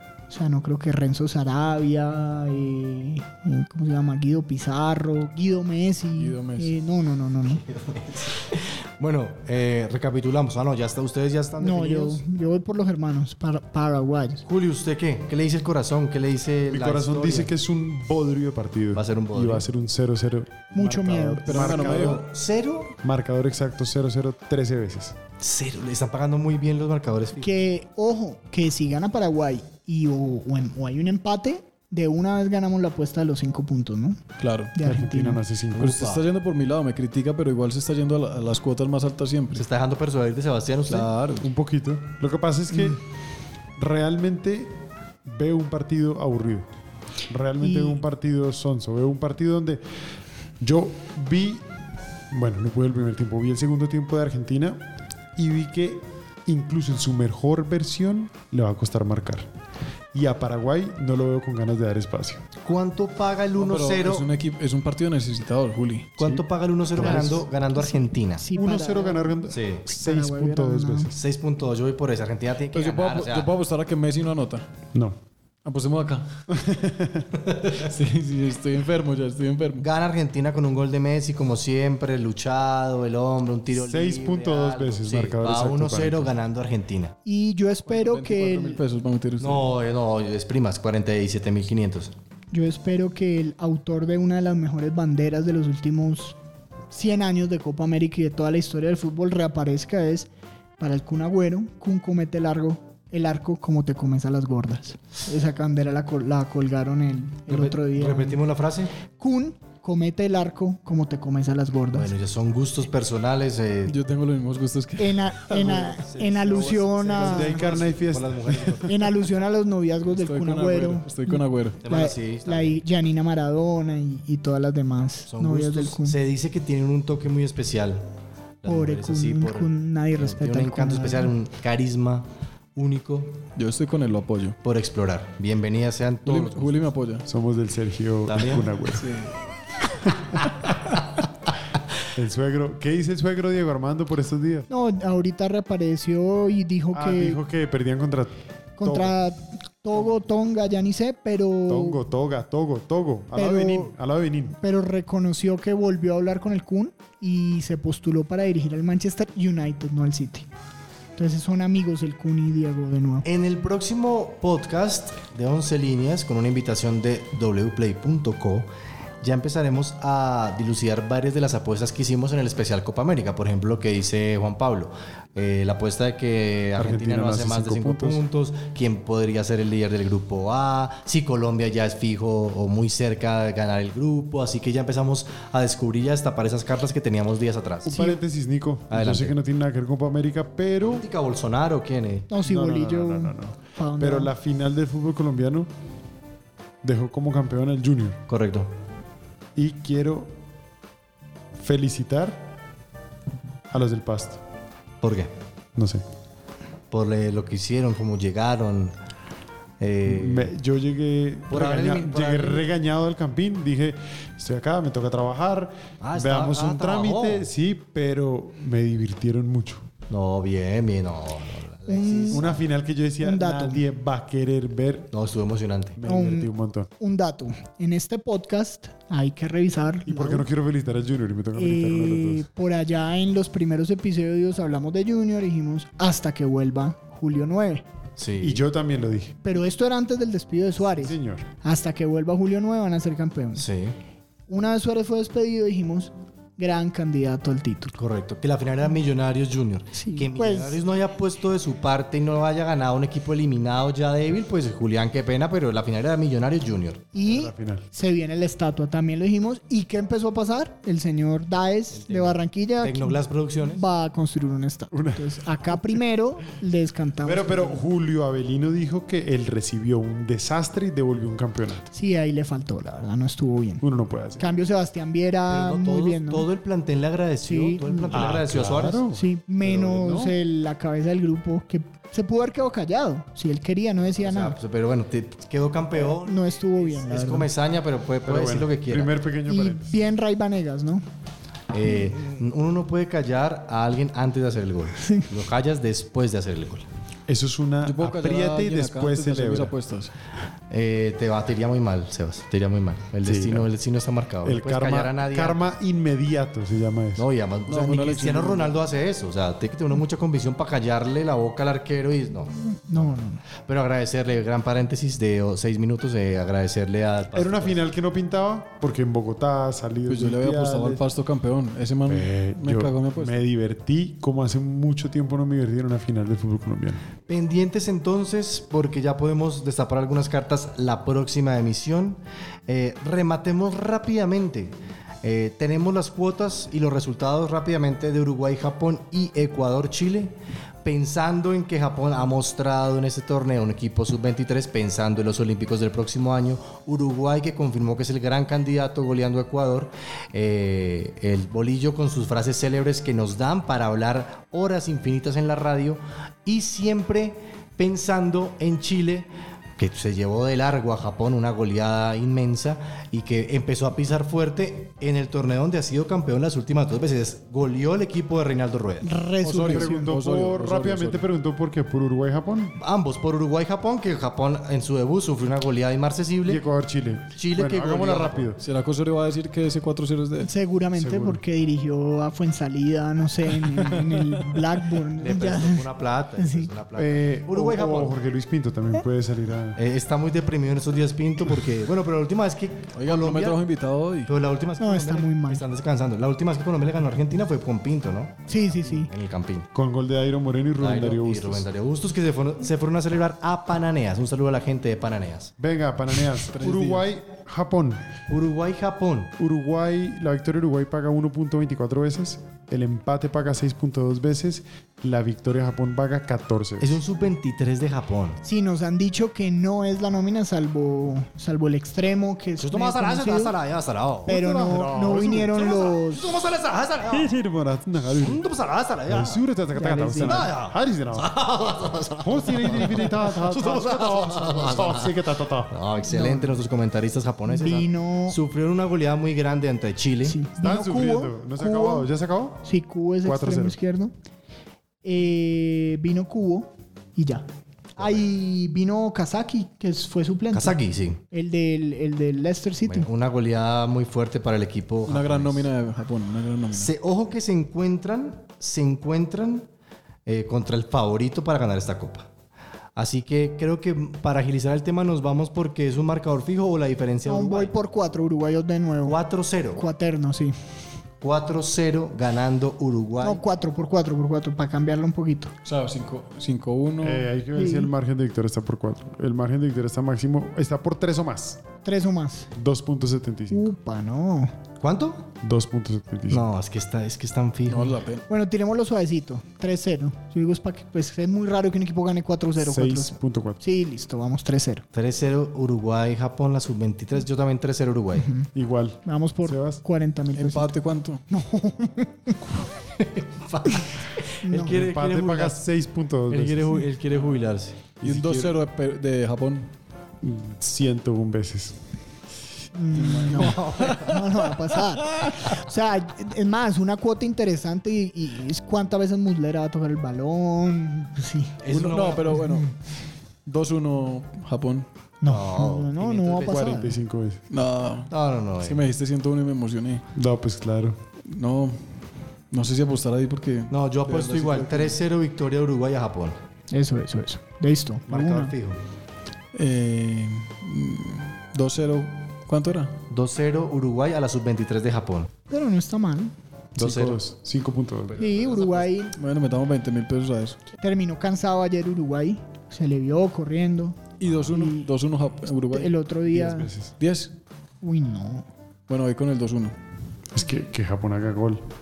O sea, no creo que Renzo Sarabia, eh, eh, ¿cómo se llama? Guido Pizarro, Guido Messi. Guido Messi. eh, no, no, no, no. No, Bueno, eh, recapitulamos. Ah, no, ya está, ustedes ya están no yo, definidos. yo voy por los hermanos para- paraguayos. Julio, ¿usted qué? ¿Qué le dice el corazón? ¿Qué le dice Mi la corazón historia? dice que es un bodrio de partido. Va a ser un Y bodrio. va a ser un 0-0. Mucho marcador. miedo. Pero venga, no me Marcador. dejo. ¿Cero? Marcador exacto 0-0 13 veces. Cero. Le están pagando muy bien los marcadores. fijos. Que, ojo, que si gana Paraguay y o, o en- o hay un empate, de una vez ganamos la apuesta de los cinco puntos, ¿no? Claro. De Argentina Argentina. no hace 5. Pero usted está yendo por mi lado, me critica, pero igual se está yendo a, la- a las cuotas más altas siempre. ¿Se está dejando persuadir de Sebastián usted? Claro. Un poquito. Lo que pasa es que Mm. realmente veo un partido aburrido. Realmente Y- veo un partido sonso. Veo un partido donde yo vi, bueno, no pude el primer tiempo, vi el segundo tiempo de Argentina y vi que incluso en su mejor versión le va a costar marcar. Y a Paraguay no lo veo con ganas de dar espacio. ¿Cuánto paga el No, pero 1-0? Es, un equipo- es un partido necesitador, Juli. ¿Cuánto paga el 1-0 ganando, ganando Argentina? Sí, 1-0 para- ganar ganando Sí. 6.2 Paraguay veces. 6.2, yo voy por eso. Argentina tiene que Entonces Pues yo puedo, ganar. o sea, yo puedo apostar a que Messi no anota. No. Apostemos acá. sí, sí, estoy enfermo ya, estoy enfermo. Gana Argentina con un gol de Messi, como siempre, luchado, el hombre, un tiro libre. 6.2 algo. veces Sí, marcador Va exacto, 1-0 Juanito. ganando Argentina. Y yo espero que 24.000 el, pesos va a meter usted. No, eh, no, es primas, 47.500. yo espero que el autor de una de las mejores banderas de los últimos 100 años de Copa América y de toda la historia del fútbol reaparezca es para el Kun Agüero, Kun comete largo el arco como te comes a las gordas. Esa bandera la, col- la colgaron el, el Repe- otro día. ¿Repetimos la frase? Kun comete el arco como te comes a las gordas. Bueno, ya son gustos personales. eh, Yo tengo los mismos gustos que. En, a- Ah, en a- en alusión a, De ahí carne y con fiesta. las mujeres. en alusión a los noviazgos del Estoy Kun con Agüero. Agüero. Estoy con Agüero. Bueno, La, pues, este sí, está la bien. Janina Maradona y, y todas las demás Son novias gustos. del Kun. Se dice que tienen un toque muy especial. Las Pobre mujeres Kun, por- Kun, nadie tiene respeta Un al encanto Kun, la especial, verdad. un carisma único Yo estoy con él, lo apoyo. por explorar. Bienvenidas sean Juli, todos. Juli me apoya. Somos del Sergio ¿También? Kun Agüero. El suegro. ¿Qué dice el suegro Diego Armando por estos días? No, ahorita reapareció y dijo Ah, que dijo que perdían contra contra Togo, Tonga, ya ni sé, pero, Tongo, Toga, Togo, Togo. Al lado Pero- de Benín. Al lado de Benín. pero reconoció que volvió a hablar con el Kun y se postuló para dirigir al Manchester United, no al City. Entonces son amigos el Kun y Diego de nuevo. En el próximo podcast de 11 líneas, con una invitación de wplay.co, ya empezaremos a dilucidar varias de las apuestas que hicimos en el especial Copa América. Por ejemplo, lo que dice Juan Pablo, eh, la apuesta de que Argentina, Argentina no hace más de cinco puntos. quién podría ser el líder del grupo A, si Colombia ya es fijo o muy cerca de ganar el grupo. Así que ya empezamos a descubrir y a destapar esas cartas que teníamos días atrás. Un paréntesis, Nico. Yo Adelante. sé que no tiene nada que ver con Copa América, pero. ¿Política Bolsonaro quién es? No, si No, no, no, bolillo. no, no, no. ¿pa' dónde Pero va? la final del fútbol colombiano dejó como campeón al Junior. Correcto. Y quiero felicitar a los del Pasto. ¿Por qué? No sé. Por eh, lo que hicieron, cómo llegaron. eh, Me- yo llegué, Por haber regaña- elimin- por llegué haber elimin- regañado al campín. Dije, estoy acá, me toca trabajar. Ah, estaba- veamos ah, un trabajó. trámite. Sí, pero me divirtieron mucho. No, bien, bien, no. no, Alexis. Una final que yo decía, Un dato. nadie va a querer ver. No, estuvo emocionante. Me Un- divertí un montón. Un dato. En este podcast hay que revisar. ¿Y por qué no quiero felicitar a Junior? Y me toca felicitar a uno de Eh, los dos. por allá en los primeros episodios hablamos de Junior y dijimos hasta que vuelva Julio 9. Sí. Y yo también lo dije. Pero esto era antes del despido de Suárez. Señor. Hasta que vuelva Julio 9 van a ser campeones. Sí, Una vez Suárez fue despedido dijimos gran candidato al título. correcto. Que la final era Millonarios Junior. Sí, que pues- Millonarios no haya puesto de su parte y no haya ganado un equipo eliminado ya débil, pues Julián, qué pena, pero la final era Millonarios Junior. Y La final. se viene la estatua, también lo dijimos. ¿Y qué empezó a pasar? El señor Daes de Barranquilla Tecnoglass Producciones. va a construir una estatua. Entonces acá primero les cantamos. Pero, pero Julio Avelino dijo que él recibió un desastre y devolvió un campeonato. Sí, ahí le faltó, la verdad, no estuvo bien. Uno no puede hacer. Cambio Sebastián Pero Viera, no muy todos- bien, ¿no? Todo el plantel le agradeció. Sí. Todo el plantel le Ah, agradeció a Suárez. claro. Sí, menos no. el- la cabeza del grupo, que se pudo haber quedado callado. Si él quería, no decía O sea, nada. pues, pero bueno, te- quedó campeón. no estuvo bien, la es verdad. comezaña, pero puede, puede Pero decir lo bueno, que quiera. Primer pequeño Y paréntesis. bien Ray Vanegas, ¿no? Eh, uno no puede callar a alguien antes de hacer el gol. Lo callas después de hacer el gol. Eso es una Yo puedo callar a apriete y alguien acá después antes de hacer mis celebra. apuestas. Eh, te va, te iría muy mal, Sebas. Te iría muy mal. El Sí, destino, claro. el destino está marcado. El no puedes karma, callar a nadie. karma inmediato se llama eso. No, y además, o sea, No, ni una Cristiano lección. Ronaldo hace eso. O sea, tiene que tener mucha convicción para callarle la boca al arquero y no. No, no, no. Pero agradecerle, gran paréntesis de oh, seis minutos, eh, agradecerle a. Era una final que no pintaba porque en Bogotá ha salido. Pues yo le había apostado al Pasto campeón. Ese man me cagó mi apuesta. Eh, me divertí como hace mucho tiempo no me divertí en una final del fútbol colombiano. Pendientes entonces, porque ya podemos destapar algunas cartas la próxima emisión. Eh, rematemos rápidamente. Eh, tenemos las cuotas y los resultados rápidamente de Uruguay, Japón y Ecuador, Chile. Pensando en que Japón ha mostrado en este torneo un equipo sub-23, pensando en los Olímpicos del próximo año. Uruguay que confirmó que es el gran candidato goleando a Ecuador. Eh, el bolillo con sus frases célebres que nos dan para hablar horas infinitas en la radio. Y siempre pensando en Chile, que se llevó de largo a Japón una goleada inmensa y que empezó a pisar fuerte en el torneo donde ha sido campeón las últimas dos veces. Goleó el equipo de Reinaldo Rueda. Osorio Resurrección. preguntó Osorio, por- Osorio, rápidamente Osorio. preguntó por qué por Uruguay Japón Ambos por Uruguay y Japón, que Japón en su debut sufrió una goleada y inmarcesible. Ecuador Chile. Chile Bueno, que hagámosla goleó. rápido. ¿Será que Osorio va a decir que ese 4-0 es de él? Seguramente Seguro. porque dirigió a Fuensalida, no sé, en, en el Blackburn. Le ya. prestó una plata. le Sí. prestó una plata. Eh, Uruguay, o- o Japón. Jorge Luis Pinto también puede salir a. Eh, está muy deprimido en estos días Pinto porque, bueno, pero la última vez que Oiga, no me Colombia- trajo invitado hoy. pero la última vez que No, Colombia está le- muy mal. Están descansando. La última vez que Colombia le ganó a Argentina fue con Pinto, ¿no? Sí, sí, sí. En el Campín. Con gol de Dairo Moreno y Rubén Dairo Darío y Rubén Bustos. Darío Bustos que se fueron, se fueron a celebrar a Pananeas. Un saludo a la gente de Pananeas. Venga, Pananeas. Uruguay, Japón. Uruguay, Japón. Uruguay, la victoria de Uruguay paga 1.24 veces, el empate paga 6.2 veces, la victoria de Japón paga 14 Es veces. un sub-23 de Japón. Sí, nos han dicho que no es la nómina salvo, salvo el extremo, que es medio conocido, pero no, no vinieron los... No, excelente nuestros comentaristas japoneses. ¿ah? Vino- Sufrieron una goleada muy grande ante Chile. Sí, Están vino sufriendo. Cubo, No se ha Cubo- acabado. ¿Ya se acabó? Sí, Cubo es 4-0. extremo izquierdo. Eh, vino Cubo y ya. Ahí vino Kazaki, que es- fue suplente. Kazaki, sí. El del, el del Leicester City. Bueno, una goleada muy fuerte para el equipo. Una japonés. gran nómina de Japón, una gran nómina. Se- ojo que se encuentran, se encuentran eh, contra el favorito para ganar esta copa. Así que creo que para agilizar el tema nos vamos porque es un marcador fijo o la diferencia Aún voy Uruguay. por cuatro uruguayos de nuevo. 4-0. Cuaterno, sí. 4-0 ganando Uruguay. No, cuatro por cuatro por cuatro, para cambiarlo un poquito. O sea, 5-1. Eh, hay que ver si el margen de victoria está por 4. El margen de victoria está máximo, está por 3 o más. Tres o más. 2.75. Upa, no. ¿Cuánto? 2.75. No, es que está, es que están no fijos. vale la pena. Bueno, tirémoslo suavecito. 3-0. Yo digo, es para que, pues es muy raro que un equipo gane 4-0. 4-0. 6.4. Sí, listo, vamos 3-0. 3-0 Uruguay, Japón, la sub-23. Yo también 3-0 Uruguay. Igual. Vamos por Sebas. 40 pues mil pesos. ¿Empate cuánto? él quiere, quiere Empate paga jubilarse. 6.2 Él quiere, veces. ju- él quiere jubilarse. Y un 2-0 de Per- de Japón. 101 veces. Mm, No, no, no va a pasar. O sea, es más, una cuota interesante y, y es cuántas veces Muslera va a tocar el balón. Sí. Es Uno- una no, buena- pero bueno. 2-1 Japón. No, No, no, no, no va a pasar. 45 veces. No. No, no, no. Es eh. que me dijiste 101 y me emocioné. No, pues claro. No. No sé si apostar ahí porque. No, yo apuesto Pero no igual. sé creo 3-0 victoria de Uruguay a Japón. Eso, eso, eso. Listo. Marcador Una. fijo. Eh, mm, 2-0. ¿Cuánto era? 2-0 Uruguay a la sub-23 de Japón. Pero no está mal. 2-0. 5.2. 5.2. Y Uruguay Bueno, metamos 20 mil pesos a eso. terminó cansado ayer Uruguay. Se le vio corriendo. Y 2-1. 2-1 Jap- Uruguay. Ah, El otro 10 día. veces. 10. Uy, no. Bueno, voy con el 2-1. Es que, que Japón haga gol.